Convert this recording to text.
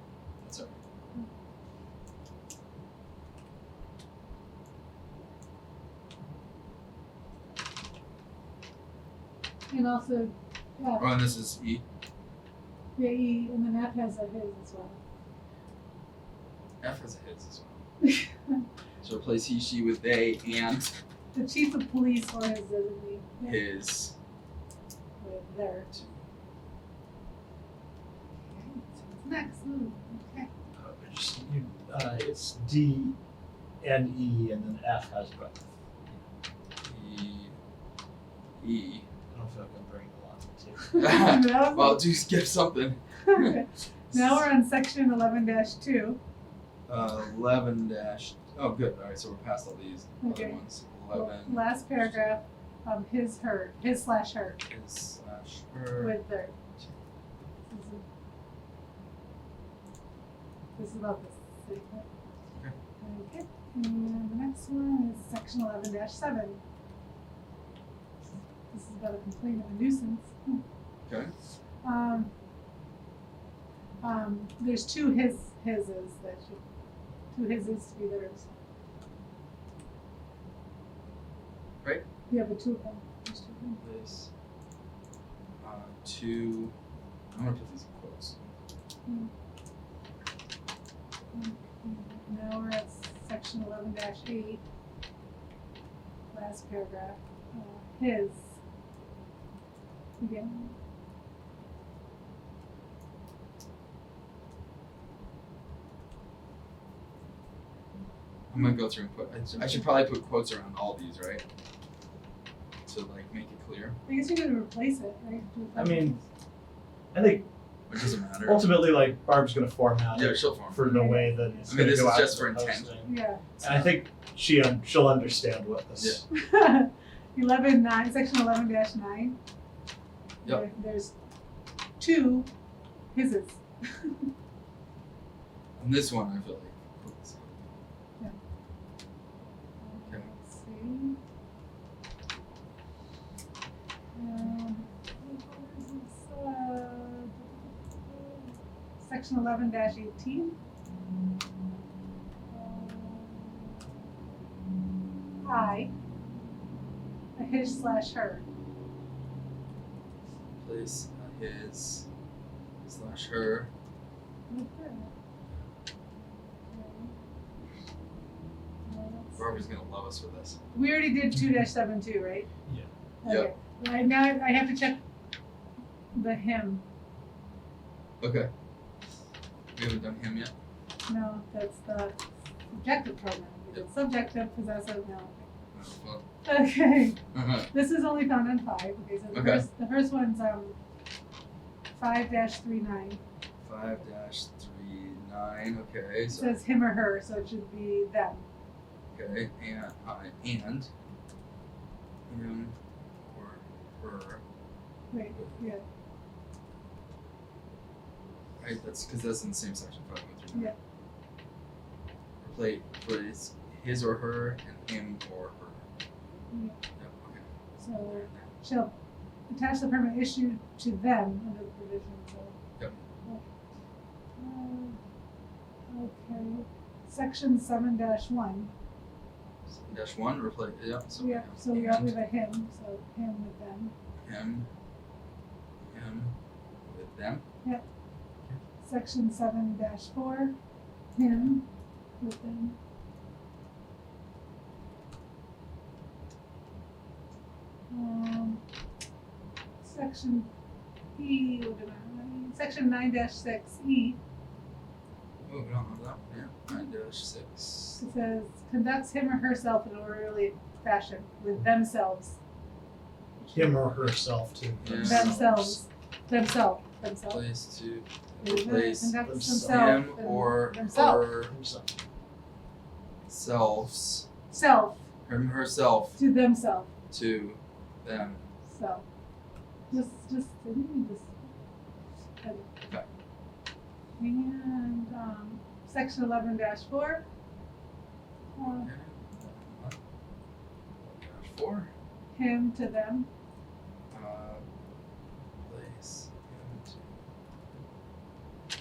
So And also, uh, oh, and this is E. yeah, E, and then F has a his as well. F has a his as well. so replace he she with they and The chief of police or his designee yeah, his. with their. Okay, so what's next? Ooh, okay. Uh, just- you- uh, It's D and E and then F has breath. E. E. I don't feel like I'm bringing a lot to the table. That Well, was- do skip something. okay. Now we're on section eleven two. Uh, Eleven dash. Oh, good. All right, so we're past all these Okay. other ones. Eleven Last paragraph, um, his, her, his slash her is uh, slash her. with their. This is- This is about the city. clerk. Okay, and the next one is section eleven seven. This is about a complaint of a nuisance. Hmm. Okay. Um, um, there's two his, hises that should, two hises to be theirs. Right. Yeah, but two of them, there's two of them. This. Uh, two. I'm gonna put these in quotes. Now we're at section eleven dash eight. Last paragraph, uh, his. Again. I'm gonna go through and put. I- I should probably put quotes around all these, right? To like make it clear, I guess you're gonna replace it, right? I mean, I think which doesn't matter. ultimately, like Barb's gonna format Yeah, it she'll form. for the way that it's I mean, gonna this go is out just to for the intent. posting. Yeah. It's And I not- think she um, she'll understand what this. Eleven nine, section eleven dash nine. Yep. There- There's two hises. On this one, I feel like. quotes. Okay. Let's see. Um, uh, Section eleven dash eighteen. I. A his slash her. Place uh, his slash her. Okay. Barbara's gonna love us for this. We already did two dash seven two, right? Yeah. Okay. Right now, I have to check the him. Okay. We haven't done him yet. No, that's the subjective pronoun. We did Subjective, possessive, no. Oh, well. Okay, Uh-huh. this is only found on five. Okay, so the Okay. first, the first one's um five dash three nine. Five dash three nine. Okay. It So says him or her, so it should be them. okay. And I and him or her. Wait, yeah, Right. That's because that's in the same section. Five one three nine. Yeah. Replace replace his or her and him or her. yeah. Yep. Okay. So shall attach the permit issued to them under the provisions of. Yep. Uh, Okay, section seven dash one. Seven dash one. Replace. Yep. So Yeah, so we have, and we have a him, so him with them. him. Him with them. Section seven dash four, him with them. Um, section E, what did I- section nine dash six E, Oh, we don't have that. one, Yeah. Nine dash six. it says conducts him or herself in orderly fashion with themselves, Him or herself to Yeah. themselves, themselves, themselves. Place to Conducts place themselves him in- or themselves, Himself. herselves, self him herself to themselves. to them. So, just, just, I think we just. Okay. And, um, section eleven dash four. Uh, Four. him to them, Uh,